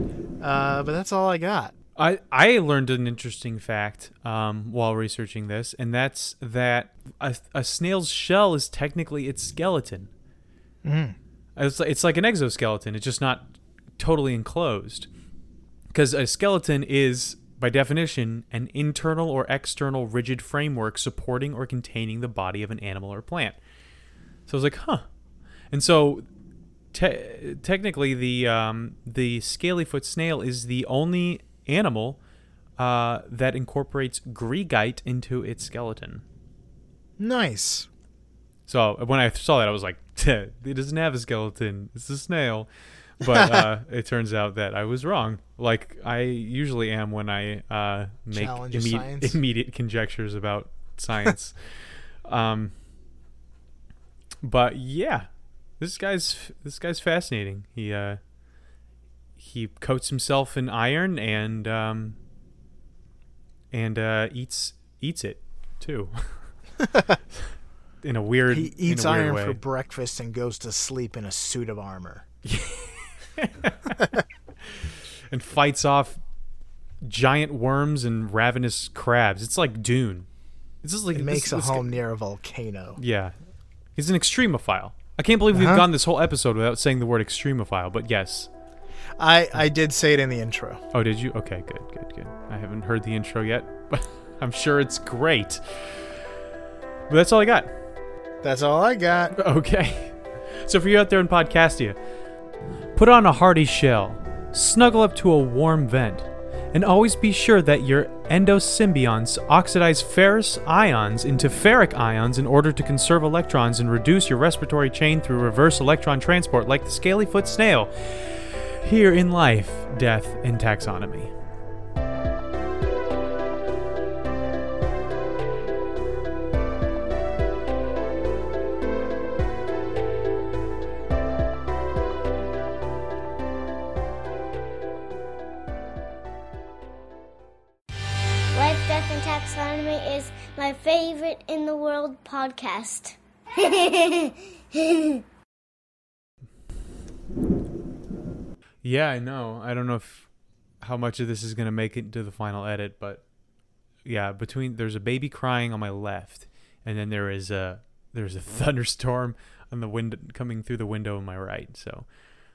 Uh, but that's all I got. I, I learned an interesting fact um, while researching this, and that's that a, a snail's shell is technically its skeleton. Mm. It's, it's like an exoskeleton. It's just not totally enclosed. Because a skeleton is, by definition, an internal or external rigid framework supporting or containing the body of an animal or plant. So I was like, huh. And so, te- technically, the um, the scalyfoot snail is the only animal uh, that incorporates greigite into its skeleton. Nice. So when I saw that, I was like, it doesn't have a skeleton. It's a snail. But uh, it turns out that I was wrong. Like I usually am when I uh, make imme- immediate conjectures about science. um, but yeah, this guy's this guy's fascinating. He uh, he coats himself in iron and um, and uh, eats eats it too. in a weird He eats in a weird iron way. for breakfast and goes to sleep in a suit of armor. and fights off giant worms and ravenous crabs. It's like Dune. It's just like It this- makes a this home guy- near a volcano. yeah, he's an extremophile. I can't believe we've Uh-huh. gone this whole episode without saying the word extremophile. But yes. I, I did say it in the intro. Oh, did you? Okay, good, good, good. I haven't heard the intro yet, but I'm sure it's great. But that's all I got. That's all I got. Okay. So for you out there in Podcastia, put on a hearty shell, snuggle up to a warm vent, and always be sure that your endosymbionts oxidize ferrous ions into ferric ions in order to conserve electrons and reduce your respiratory chain through reverse electron transport like the scalyfoot snail. Here in life, death, and taxonomy. Life, Death, and Taxonomy is my favorite in the world podcast. Yeah, I know. I don't know if how much of this is gonna make it into the final edit, but yeah, between there's a baby crying on my left, and then there is a there's a thunderstorm on the wind coming through the window on my right. So